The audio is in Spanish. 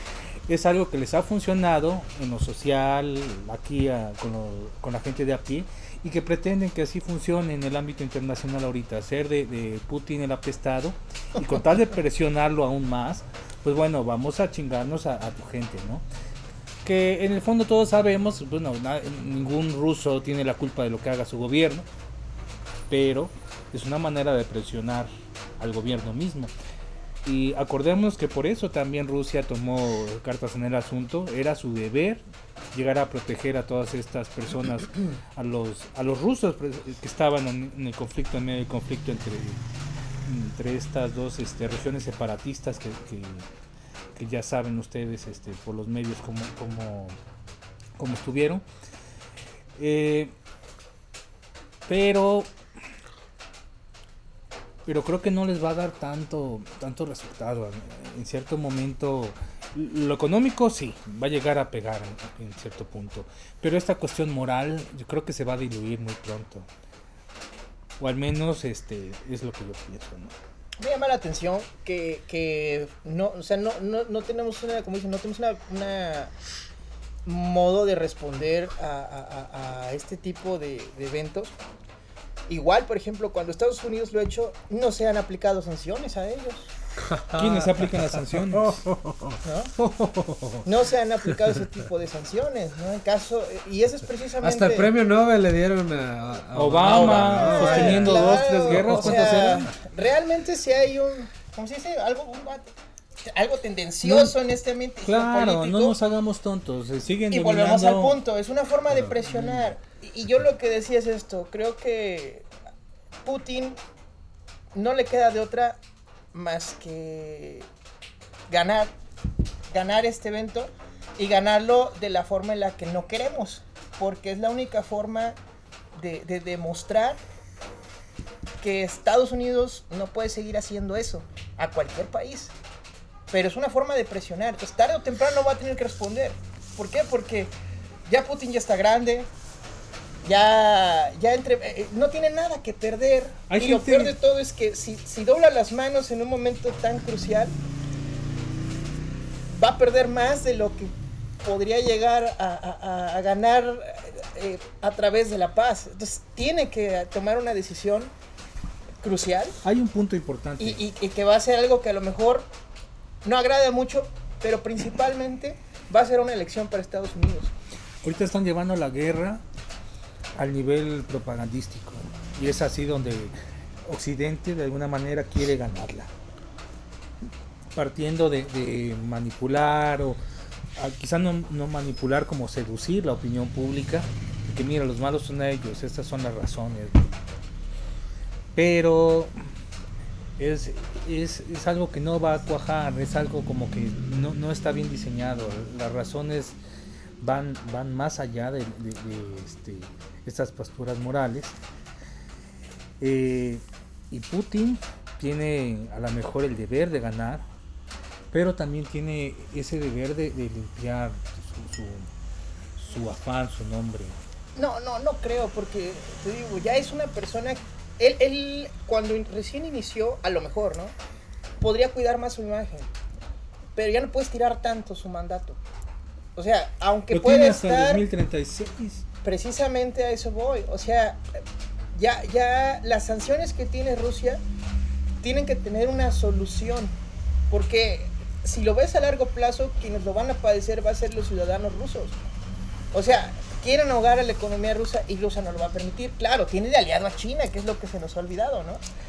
Es algo que les ha funcionado en lo social, aquí con, con la gente de a pie, y que pretenden que así funcione en el ámbito internacional ahorita, hacer de, Putin el apestado, y con tal de presionarlo aún más, pues bueno, vamos a chingarnos a, tu gente, ¿no? Que en el fondo todos sabemos, bueno, ningún ruso tiene la culpa de lo que haga su gobierno, pero es una manera de presionar al gobierno mismo. Y acordémonos que por eso también Rusia tomó cartas en el asunto, era su deber llegar a proteger a todas estas personas, a los, a los rusos pre- que estaban en, el conflicto, en medio del conflicto entre, entre estas dos este, regiones separatistas que, que- ya saben ustedes este, por los medios como, como, como estuvieron. Eh, pero pero creo que no les va a dar tanto tanto resultado en cierto momento lo económico sí va a llegar a pegar en, cierto punto pero esta cuestión moral yo creo que se va a diluir muy pronto o al menos este es lo que yo pienso ¿no? Me llama la atención que, que no, o sea, no, no, no tenemos una, como dicen, no tenemos una, modo de responder a, a- este tipo de eventos. Igual, por ejemplo, cuando Estados Unidos lo ha hecho, no se han aplicado sanciones a ellos. ¿Quiénes aplican las sanciones? ¿no? No se han aplicado ese tipo de sanciones, ¿no? En caso, y eso es precisamente... Hasta el premio Nobel le dieron a, a Obama, ¿no? sosteniendo Claro, dos, tres guerras, o ¿cuántas sea, eran? Realmente si hay un, ¿cómo se dice? Algo, un- algo tendencioso en este ambiente Claro, no nos hagamos tontos, se siguen Y volvemos al punto, es una forma de presionar. Y, y yo lo que decía es esto, creo que Putin no le queda de otra más que ganar, ganar este evento y ganarlo de la forma en la que no queremos, porque es la única forma de, de demostrar que Estados Unidos no puede seguir haciendo eso a cualquier país. Pero es una forma de presionar. Entonces, tarde o temprano va a tener que responder. ¿Por qué? Porque ya Putin ya está grande. Ya, ya entre, eh, no tiene nada que perder. Hay y lo peor de todo es que si, si dobla las manos en un momento tan crucial, va a perder más de lo que podría llegar a, a- ganar eh, a través de la paz. Entonces, tiene que tomar una decisión crucial Hay un punto importante. y, y- y que va a ser algo que a lo mejor no agrade mucho, pero principalmente va a ser una elección para Estados Unidos. Ahorita están llevando la guerra al nivel propagandístico. Y es así donde Occidente de alguna manera quiere ganarla. Partiendo de, manipular o ah, quizá no, no manipular como seducir la opinión pública. Que mira, los malos son ellos, estas son las razones. Pero es, es, es algo que no va a cuajar, es algo como que no, no está bien diseñado. Las razones van, van más allá de, de- este, estas posturas morales. Eh, y Putin tiene a lo mejor el deber de ganar, pero también tiene ese deber de, limpiar su, afán, su nombre. No, no, no creo, porque ya es una persona. Él, él cuando recién inició, a lo mejor, ¿no? Podría cuidar más su imagen. Pero ya no puedes tirar tanto su mandato. O sea, aunque puede hasta estar. 2036. precisamente a eso voy. O sea, ya, ya las sanciones que tiene Rusia tienen que tener una solución. Porque si lo ves a largo plazo, quienes lo van a padecer va a ser los ciudadanos rusos. O sea, quieren ahogar a la economía rusa y Rusia no lo va a permitir. Claro, tiene de aliado a China, que es lo que se nos ha olvidado, ¿no?